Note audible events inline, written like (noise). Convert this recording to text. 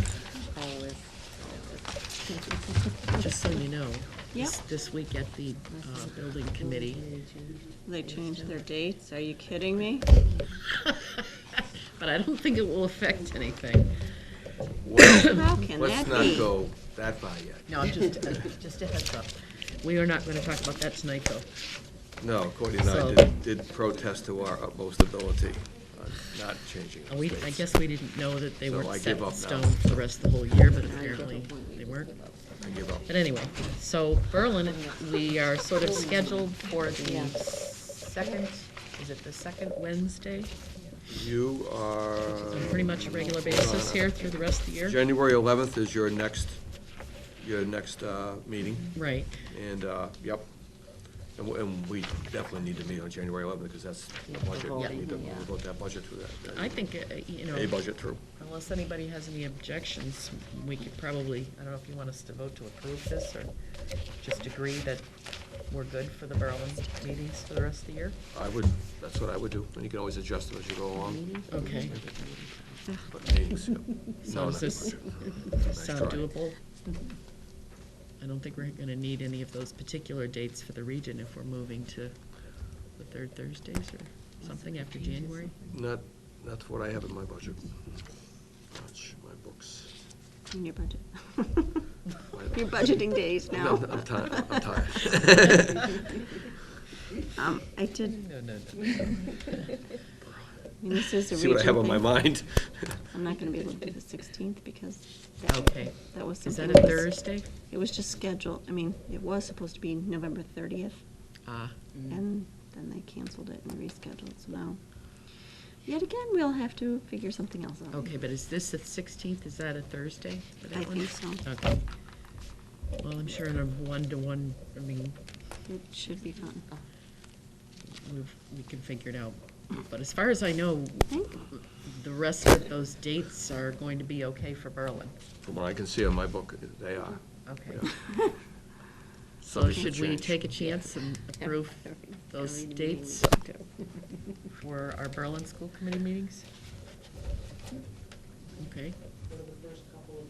Always. Just so you know. this- Yep. This week at the uh, building committee, They changed their dates, are you kidding me? but I don't think it will affect anything. (coughs) Well, How can that Let's not be? go that far yet. No, I'm just, uh, just a heads up. We are not going to talk about that tonight, though. No, Cody and I So- did- did protest to our utmost ability on not changing And those we, dates. I guess we didn't know that they So weren't I set give in up now. stone for the rest of the whole year, but apparently they weren't. I give up. But anyway, so Berlin, we are sort of scheduled for the second, is it the second Wednesday? You So are, pretty much a regular basis here through the rest of the year? January 11th is your next, your next uh, meeting, Right, and, uh, yep. And we- And we definitely need to meet on January 11th, because that's the budget. We voting, need to yeah. vote that budget through that. I think, uh, you know. A budget through. Unless anybody has any objections, we could probably, I don't know if you want us to vote to approve this or just agree that we're good for the Berlin meetings for the rest of the year? I would, that's what I would do, and you can always adjust them as you go along. Okay. But meetings, yeah. No, (laughs) So does not this budget. sound Nice try. doable? I don't think we're gonna need any of those particular dates for the region if we're moving to the third Thursdays or something after January. Not, not what I have in my budget. Watch my books. In your budget. (laughs) My- (laughs) You're budgeting days No, now. I'm tired, I'm tired. (laughs) Um, I did, No, no, no. (laughs) I mean, this is a See what I have regional on my thing. mind? (laughs) I'm not gonna be able to do the sixteenth because that, Okay, that was is something. that a that was- Thursday? It was just scheduled, I mean, it was supposed to be November thirtieth, Ah, and then they canceled it and rescheduled, so now. Yet again, we'll have to figure something else out. okay, but is this the sixteenth, is that a Thursday? for that I one? think so. Okay. Well, I'm sure in a one-to-one, I mean, It should be fun. we've, we can figure it out. But as far as I know, Thank the rest of those dates are going to be okay for Berlin. From what I can see on my book, they are. Okay. Yeah. So Something should we changed. take a chance and (laughs) approve those dates for our Berlin school committee meetings? Okay.